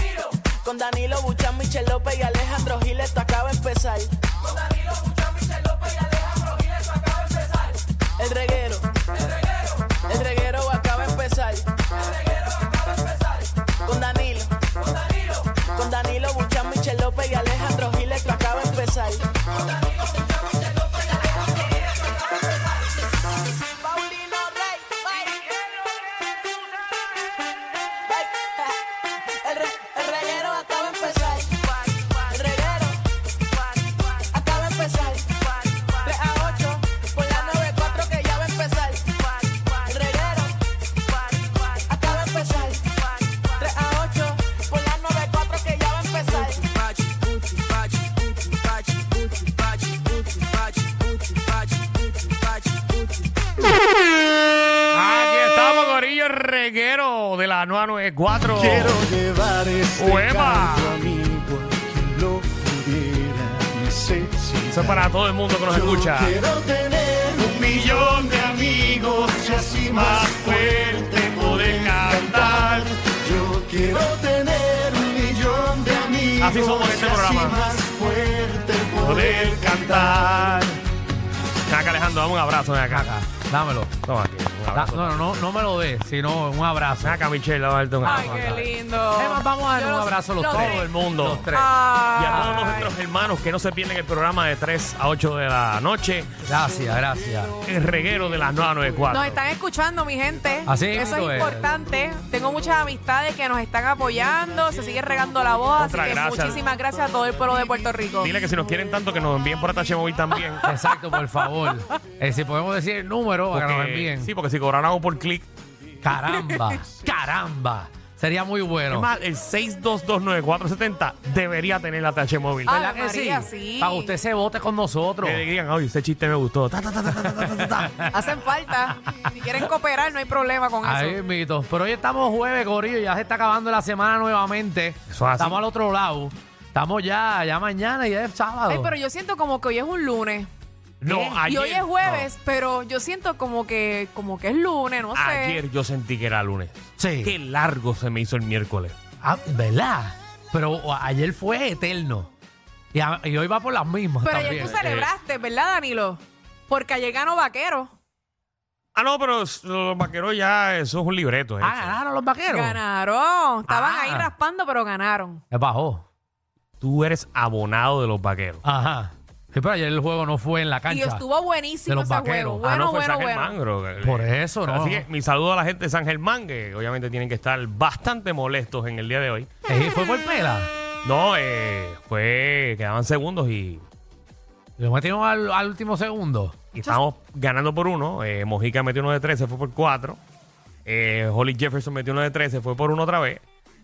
Danilo Buchan, Michel López y Alejandro Giles, esto acaba de empezar. Con Danilo Buchan, Michel López y Alejandro Giles, esto acaba de empezar. El reguero, el reguero, el reguero acaba de empezar. El reguero acaba de empezar. Con Danilo, con Danilo, con Danilo Buchan, Michel López y Alejandro Giles, esto acaba de empezar. Con Danilo Buchan, Michel López y Alejandro Giles, esto acaba de empezar. Paulino Rey, El, re- el reguero acaba de empezar. El reguero acaba de empezar. 3 a 8 por la 94 que ya va a empezar. El reguero acaba de empezar. 3 a 8 por la 94 que ya va a empezar. Aquí estamos, Corillo el Reguero de la 994. Quiero llevar este Uema. canto a mí porque lo pudiera necesitar. Eso es para todo el mundo que nos Yo escucha. Quiero tener un millón de amigos y así más fuerte poder cantar. Yo quiero tener un millón de amigos Así somos en este y así programa. más fuerte Poder poder cantar. Caca Alejandro, dame un abrazo, ven acá. Dámelo. Toma aquí, un Da- abrazo. no, no, no, no me lo des, sino un abrazo. Ven acá, Michelle, vamos a darte un Ay, abrazo. qué acá. lindo. Además, vamos a dar Yo un los- abrazo a los los tres. tres. Todo el mundo. Los tres. Y a todos Ay. nuestros hermanos que no se pierden el programa de 3 a 8 de la noche, Gracias, gracias. el reguero de las Nos 994. están escuchando, mi gente. Así Eso mismo es es. importante. Tengo muchas amistades que nos están apoyando, se sigue regando la voz, Otra así que gracia. muchísimas gracias a todo el pueblo de Puerto Rico. Dile que si nos quieren tanto que nos envíen por Atache Móvil también. Exacto, por favor. Eh, si podemos decir el número para que nos Porque- envíen. Sí, porque si cobran algo por clic. Caramba, caramba. Sería muy bueno. Es más, el 6229470 debería tener la TH móvil. Ah, ¿Verdad que María, sí. Para que usted se vote con nosotros. Que le digan, oye, ese chiste me gustó. Ta, ta, ta, ta, ta, ta, ta, ta. Hacen falta. Si quieren cooperar, no hay problema con Ahí eso. mito. Pero hoy estamos jueves, Corillo. Ya se está acabando la semana nuevamente. es así. Estamos al otro lado. Estamos ya, ya mañana y ya es sábado. Ay, pero yo siento como que hoy es un lunes. Eh, No, ayer. y hoy es jueves, pero yo siento como que como que es lunes, no sé. Ayer yo sentí que era lunes. Sí. Qué largo se me hizo el miércoles. Ah, ¿Verdad? Pero ayer fue eterno. Y, a- y hoy va por las mismas. Pero ayer también. eh. tú celebraste, ¿verdad, Danilo? Porque ayer ganó Vaquero. Ah, no, pero s- los vaqueros ya, eso es un libreto. Ah, eso. ganaron los vaqueros. Ganaron. Estaban Ah. ahí raspando, pero ganaron. Les bajó. Tú eres abonado de los vaqueros. Ajá. Sí, pero ayer el juego no fue en la Y cancha. estuvo de buenísimo los ese vaqueros. juego. Bueno, ah, no fue bueno, San Germán, bueno. creo que- Por eso, no. Así que mi saludo a la gente de San Germán, que obviamente tienen que estar bastante molestos en el día de hoy. Eh, fue por pela. No, eh, fue, quedaban segundos y, Lo metimos al, al último segundo. y estábamos ganando por uno. Eh, Mojica metió uno de 13, fue por cuatro. Eh, Holly Jefferson metió uno de 13, fue por uno otra vez.